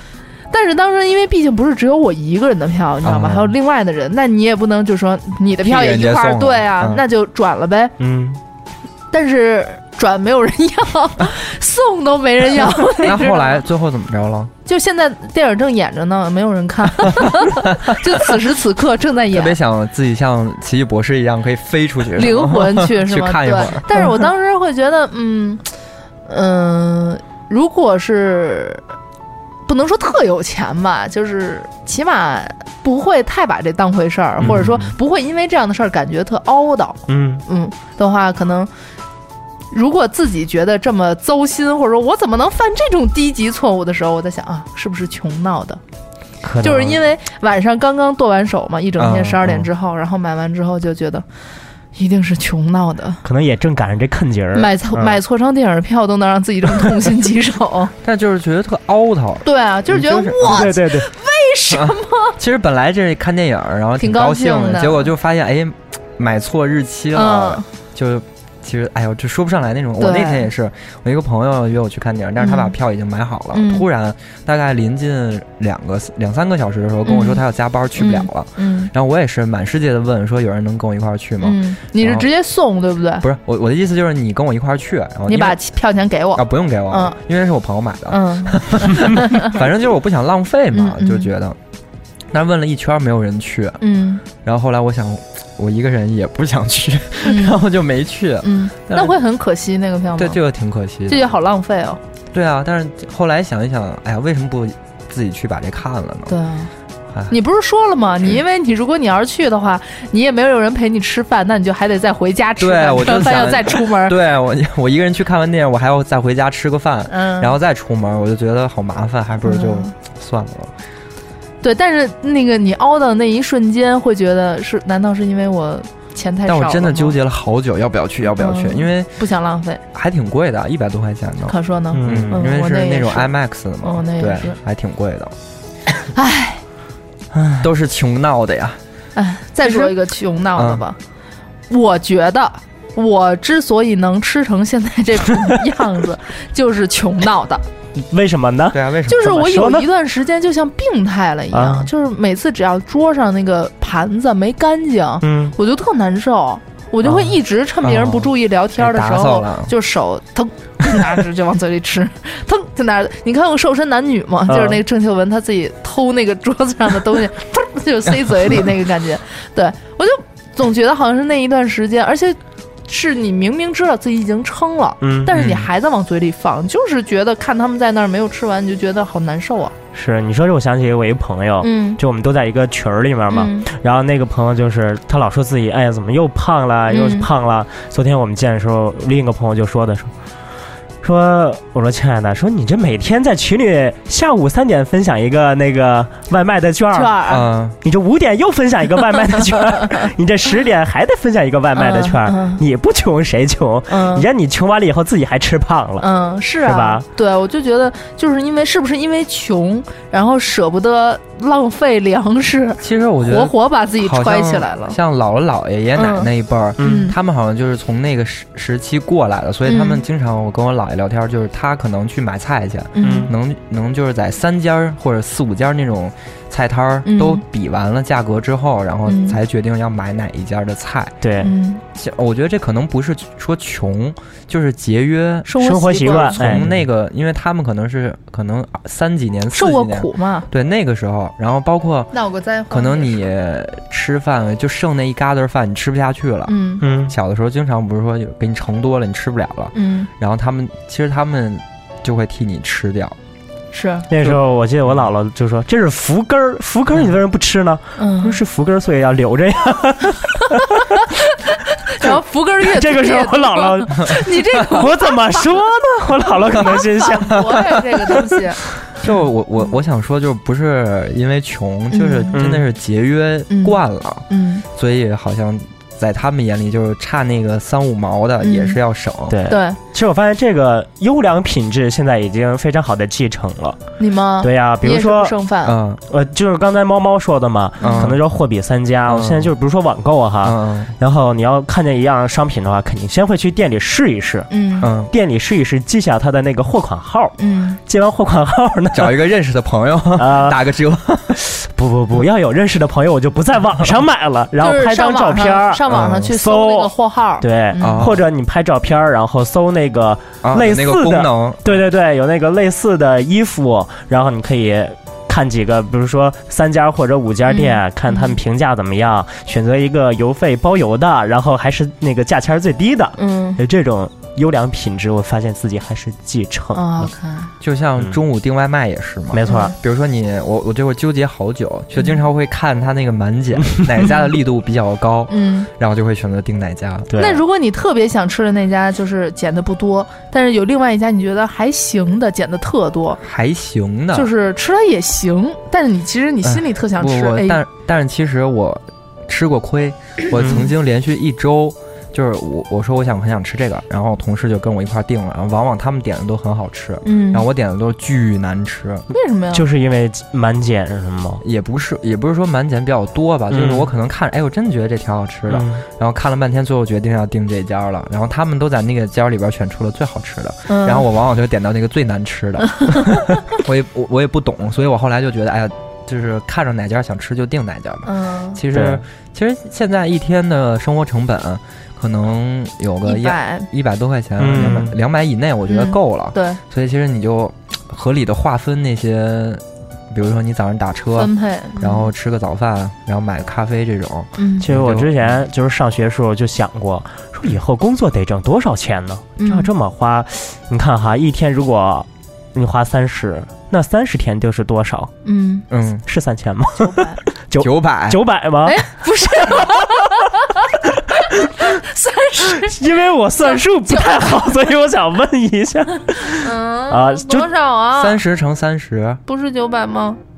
但是当时因为毕竟不是只有我一个人的票，你知道吗？嗯还有另外的人，那你也不能就说你的票替也人一家块儿，送对了啊，嗯那就转了呗。嗯， 但是转没有人要， 送都没 人要。你那知道后来吗最后怎么着了？就现在电影正演着呢，没有人 看，就此时此刻正在特演别。想自己像奇异博士一样可以飞出去，灵魂 去是去吗？看一会对儿。但是我 当时会觉得，嗯嗯、如果是不能说特有钱吧，就是起码不会太把这当回事儿，或者说不会因为这样的事儿感觉特懊恼。嗯，嗯的话，可能如果自己觉得这么糟心，或者说我怎么能犯这种低级错误的时候，我在想啊，是不是穷闹的？可能就是因为晚上刚刚剁完手嘛，一整天嗯十二点之后，然后买完之后就觉得一定是穷闹的，可能也正赶上这坑节儿，买错嗯买错张电影票都能让自己这么痛心疾首。但就是觉得特凹槽，对啊，就是觉得就是我对对对，为什么啊 其实本来这看电影儿，然后挺高高兴的，的结果就发现哎，买错日期了，嗯就。其实，哎呦，这说不上来那种。我那对天也是，我一个朋友约我去看电影，但是他把嗯票已经买好了。嗯突然，大概临近两个两三个小时的时候，跟我说嗯他要加班去不了了。嗯嗯然后我也是满世界的问，说有人能跟我一块儿去吗？ 嗯，你是然后直接送对不对？不是我我的意思就是你跟我一块儿去，然后你因为把票钱给我啊，不用给我，嗯因为是我朋友买的，嗯， 反正就是我不想浪费嘛，嗯嗯就觉得。但问了一圈儿没有人去，嗯，然后后来我想，我一个人也不想去， 然后就没去。嗯，但是那会很可惜那个票吗？对这个挺可惜这的。就好浪费哦。对啊，但是后来想一想，哎呀，为什么不自己去把这看了呢？对啊，哎你不是说了吗？你因为你如果你要是去的话，你也没有人陪你吃饭，那你就还得再回家吃对，饭，我吃就完饭要想。再出门对我， 我一个人去看完电影，我还要再回家吃个饭，嗯然后再出门，我就觉得好麻烦，还不如就嗯算了。对，但是那个你凹的那一瞬间，会觉得是？难道是因为我钱太少但了吗？我真的纠结了好久，要不要去，要不要去，嗯因为不想浪费。还挺贵的，一百多块钱呢。可说呢嗯，嗯因为我那是也种是 IMAX 的嘛哦，那也对是，还挺贵 的。唉，都是穷闹的呀。哎，再说一个穷闹的吧，我觉得。我之所以能吃成现在这副样子，就是穷闹的。为什么呢？对啊，为什就是我有一个段时间就像病态 了一样，啊就是每次只要桌上那个盘子没干净，嗯我就特难受，我嗯就会一直趁别人不注意聊天的时哦候，被打扫了就手腾拿着就往嘴里吃，腾就拿着。你看过《瘦身男女》嗯嗯吗？就是那个郑秀文她自己偷那个桌子上的东西，腾就塞嘴里那个感觉。对我就总觉得好像是那一段时间，而且。是你明明知道自己已经撑了，嗯但是你嗯还在往嘴里放，就是觉得看他们在那儿没有吃完，你就觉得好难受啊。是你说这，我想起我一朋友，嗯就我们都在一个群儿里面嘛，嗯然后那个朋友就是他老说自己，哎呀，怎么又胖了，又嗯胖了。昨天我们见的时候，另一个朋友就说的说。说，我说亲爱的，说你这每天在群里下午三点分享一个那个外卖的券儿，券儿嗯你这五点又分享一个外卖的券儿，你这十点还得分享一个外卖的券儿，嗯嗯你啊不穷谁穷？嗯你让你穷完了以后自己还吃胖了，嗯，是啊，是吧？对，我就觉得就是因为是不是因为穷，然后舍不得浪费粮食，其实我觉得啊活活把自己好揣像起来了。像姥姥姥爷、爷爷奶奶嗯那一辈儿，嗯他们好像就是从那个时时期过来的，所以他们嗯经常我跟我姥爷聊天，就是他可能去买菜去，嗯能能就是在三家儿或者四五家儿那种菜摊儿嗯都比完了价格之后，然后嗯才决定要买哪一家的菜。对嗯，我觉得这可能不是说穷，就是节约生活生活习惯习惯哎从那个，因为他们可能是可能三几年、四受几过年苦嘛，对那个时候，然后包括闹过灾荒可能你吃饭就剩那一疙瘩饭，你吃不下去了。嗯嗯，小的时候经常不是说有给你盛多了，你吃不了了。嗯，然后他们其实他们就会替你吃掉。是那时候我记得我姥姥就说：“这是福根儿，福根儿你为什么不吃呢？”嗯我说：“是福根儿，所以要留着呀。然后福根儿越”，这个时候我姥姥你这个我怎么说呢？我姥姥可能心想，我也这个东 西， 就我我我想说，就不是因为穷，就是嗯真的是节约惯了，嗯，所以好像在他们眼里就是差那个三五毛的嗯也是要省。对对，其实我发现这个优良品质现在已经非常好的继承了。你吗？对呀、比你如也是说不剩饭，嗯，呃，就是刚才猫猫说的嘛，嗯可能说货比三家。我现在就是比如说网购啊哈，然后你要看见一样商品的话，肯定先会去店里试一试，嗯嗯，店里试一试，记下它的那个货款号，嗯，记完货款号呢，啊找一个认识 的朋友、打个折。不不不要有认识的朋友，我就不在网上买了，然后就是拍张上照网上片儿，上网上嗯去搜那搜个货号，对，嗯或者你拍照片儿，然后搜那个啊类似哦有那的，个功能对对对，有那个类似的衣服，然后你可以。看几个，比如说三家或者五家店，嗯看他们评价怎么样，选择一个邮费包邮的，然后还是那个价钱儿最低的。嗯有这种优良品质，我发现自己还是继承啊了。看，就像中午订外卖也是嘛，嗯没错嗯。比如说你，我我这会儿纠结好久，就经常会看他那个满 减，哪家的力度比较高，嗯，然后就会选择订哪家。对那如果你特别想吃的那家就是减的不多，但是有另外一家你觉得还行的减的特多，还行呢，就是吃它也行，但是你其实你你心哎里特想吃，不不哎，但但是其实我吃过亏，我曾经连续一周就是我我说我想很想吃这个，然后同事就跟我一块儿订了，然后往往他们点的都很好吃，嗯然后我点的都是巨难吃，为什么呀？就是因为满减是吗？也不是也不是说满减比较多吧，就是嗯我可能看，哎，我真觉得这挺好吃的，嗯然后看了半天，最后决定要订这家了，然后他们都在那个家里边选出了最好吃的，嗯然后我往往就点到那个最难吃 的，我也我我也不懂，所以我后来就觉得，哎呀，就是看上哪家想吃就订哪家吧。嗯其对实其实现在一天的生活成本可能有呃个一一百一百多块钱，嗯两百两百以内，我觉得嗯够了。对，所以其实你就合理的划分那些，比如说你早上打车分配然后吃个早饭，然后买个咖啡这种。嗯其实我之前就是上学时候就想过，说以后工作得挣多少钱呢？嗯照这么花，你看哈，一天如果你花三十，那三十天就是多少？嗯，嗯，是三千吗？ 九九百九百吗？不是，三十，因为我算数不太好， 所以我想问一下嗯，啊，就多少啊？三十乘三十不是九百吗？